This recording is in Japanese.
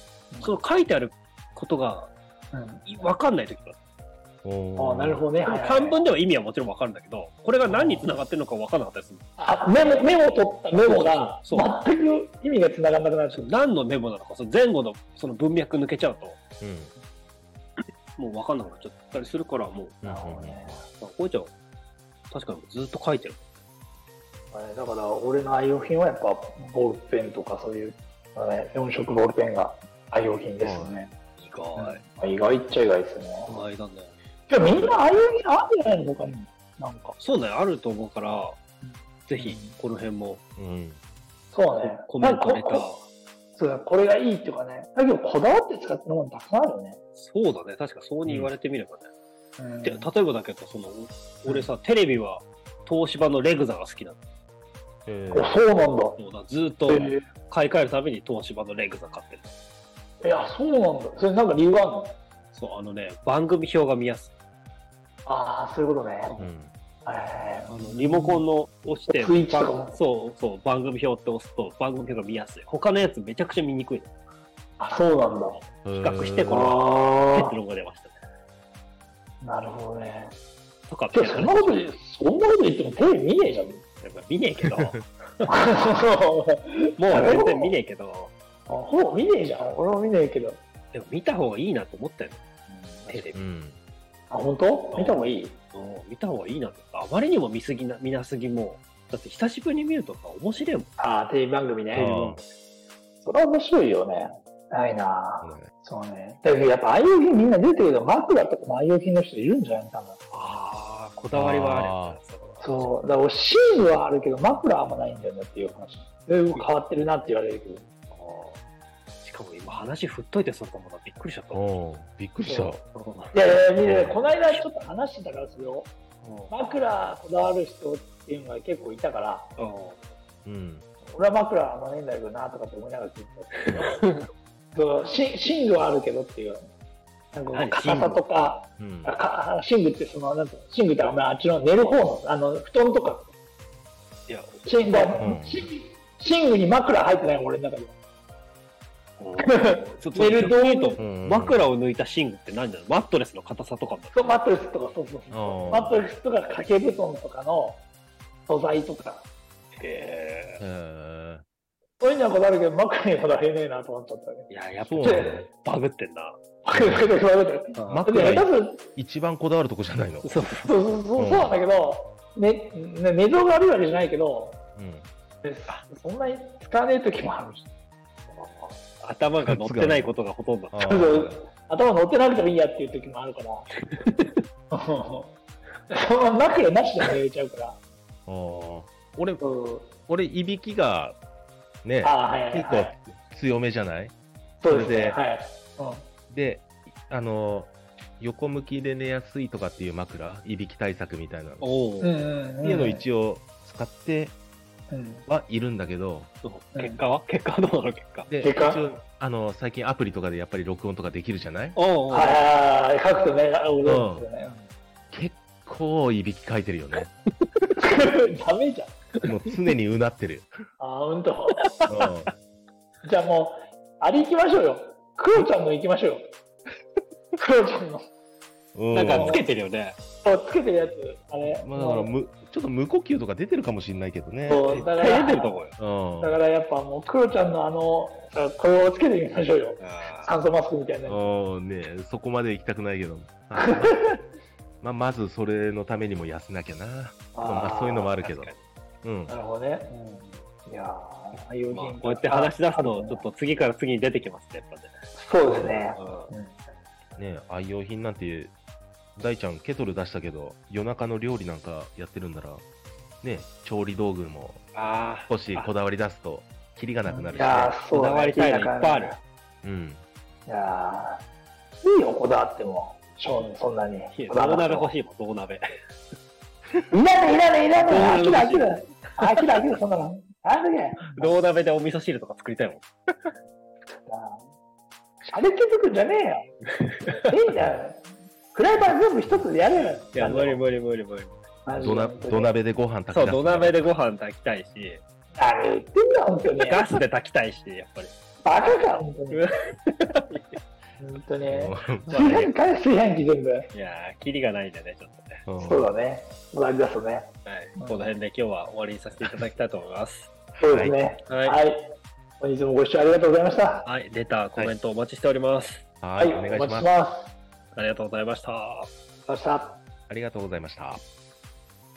うん、その書いてあることがうんいわかんないときだ。あー、なるほどね。はいはいはい漢文では意味はもちろんわかるんだけど、これが何に繋がってるのかわからなかったりする。あメモメモ取ったメモがそうそう全く意味がつながんなくなっちゃう。何のメモなのか、その前後のその文脈抜けちゃうと、ど。うんもうわかんなくなっちゃったりするから、もう、なるほどね。ね。まあこうちゃん、確かにずっと書いてる。だから俺の愛用品はやっぱボールペンとかそういう、ね、4色ボールペンが愛用品ですよね。意外。まあ意外っちゃ意外ですね。意外だね。じゃあみんな愛用品あるんじゃないの他にも。なんか。そうね、あると思うからうん、ぜひ、この辺もうん。そうね。コメントなレんタかー。こそうだこれがいいっていうかね。だけどこだわって使ってるものたくさんあるよね。そうだね、確かそうに言われてみればね。うんで例えばだけど、その、俺さ、テレビは東芝のレグザが好きなの。えおそうなんだ。もうだずっとえ買い替えるために東芝のレグザ買ってる。ーいや、そうなんだ。それなんか理由があるのそう、あのね、番組表が見やすい。ああ、そういうことね。うんはいはいあはいのリモコンの押して、スイッチとかもそうそう、番組表って押すと番組表が見やすい。他のやつめちゃくちゃ見にくいの。あ、そうなんだ。比較してこれあ結論が出ましたね。あ、なるほどね。とかってそやつねんなこと、そんなこと言ってもテレビ見ねえじゃ ん。やっぱ見ねえけど、もうあ全然見ねえけど、ほぼ見ねえじゃん。俺も見ねえけど。でも見た方がいいなと思ったよ、テレビう。ん。あ、本当？見た方がいい。うん見た方がいいなと。あまりにも見すぎな、見なすぎも。だって久しぶりに見るとさ、面白いもん。ああ、テレビ番組あねーそれは面白いよね。ないなぁ。ねそうね。だけどやっぱ愛用品みんな出てるけど、枕とかも愛用品の人いるんじゃない多分。ああ、こだわりはあるそう。だから俺シールはあるけど、枕はあんまないんだよねっていう話。だいぶ変わってるなって言われるけど。しかも今話振っといてそうかもな。びっくりしちゃった。おーびっくりした。いやいやいやいや、この間ちょっと話してたからそれを。枕こだわる人っていうのが結構いたから、うん。俺は枕あんまねえんだけどなとかって思いながら聞いてたそうし寝具はあるけどっていう。なんか何硬さとか、うん。あかあ寝具ってその、なんていうの寝具ってあんまあっちの寝る方の、あの、布団とか、いや、寝具、ん寝寝具に枕入ってない俺の中で ちょっと寝る道具と、うん枕を抜いた寝具って何だろうマットレスの硬さとかも。そうマットレスとか、そうそうそう。あマットレスとか掛け布団とかの素材とか。へーへ俺にはこだわるけど、マックにはこだわれねえなと思っちゃったね。いや、やっそうなんだぱよバグってんな。マックにはこだわれてる。マックで、下が手する一番こだわるとこじゃないの。そう。そうそうそううそんうなんだけど、ね、ね、寝相が悪いわけじゃないけど、うん。そんなに使わねえ時もあるし、頭が乗ってないことがほとんどあ。そうそーう頭乗ってなくてもいいやっていう時もあるから。その枕なしで寝れちゃうから。あー俺、うん、俺、いびきが、ね、ああ、はいはい、結はい。構強めじゃないそうですそれでね。はい。うん、で、あの、横向きで寝やすいとかっていう枕、いびき対策みたいなの。っおお、うんうん、うん。ていうのを一応使ってうん。はいるんだけど、そう結果は結果はどうなの結果。で、で一か応、あの、最近アプリとかでやっぱり録音とかできるじゃないおうおうはいはいはい。書くとね、あうどんですよね。結構いびきかいてるよね。ダメじゃん。もう常にうなって る。ああ、うんと。うんじゃあもう、あれ行きましょうよ。クロちゃんの行きましょうよ。クロちゃんの。うなんかつけてるよね。そうつけてるやつ、あれ。まあ、だからもうむ、ちょっと無呼吸とか出てるかもしれないけどね。そう絶だか対出てるとら、思うよ。うんだからやっぱもう、クロちゃんのあの、さこれをつけてみましょうよ。酸素マスクみたいなやうんねえそこまで行きたくない けど。あまあ、まずそれのためにも痩せなきゃな。つ。まあ、そういうのもあるけど確。うんな。るほどね。うん、いやー、ああいうまあ、人こうやって話し出すと、ちょっと次から次に出てきますね、やっそうですねぱ。ね。ねえ愛用品なんて、大ちゃんケトル出したけど、夜中の料理なんかやってるんだら、ねえ調理道具もああ、少しこだわり出すと、キリがなくなるいし、ねやー、そうだ、ね、こだわりたいのいっぱいあるうん。いやー、いいよ、こだわっても。ショーン、そんなに。いやこだどうわなってるも欲しいもん、どうなべ。いらない、いらない、いらない。飽どきうる、なる飽きる。飽きる、飽きる、そんなの。あるね。どうなべでお味噌汁とか作りたいもん。あれ気づくんじゃねえよ。いいじゃん。フライパン全部一つでやれる。いや、無理無理無理無理。マジで土な土。鍋でご飯炊き出すそう、土鍋でご飯炊きたいし、あれ言ってんだ、本当に。ガスで炊きたいし、やっぱり。バカか、本当にうわ。本当に。 うん炊飯器か炊飯器全部。いやー、キリがないんでね、ちょっとね。うんそうだね。同じだとね。はい、うんこの辺で今日は終わりにさせていただきたいと思います。そうですね。はい、は、はいい。本日もご視聴ありがとうございました。レター、コメントお待ちしております。は、はいい、おお願いし待ちましす。ます。ありがとうございました。ありがとうございました。あり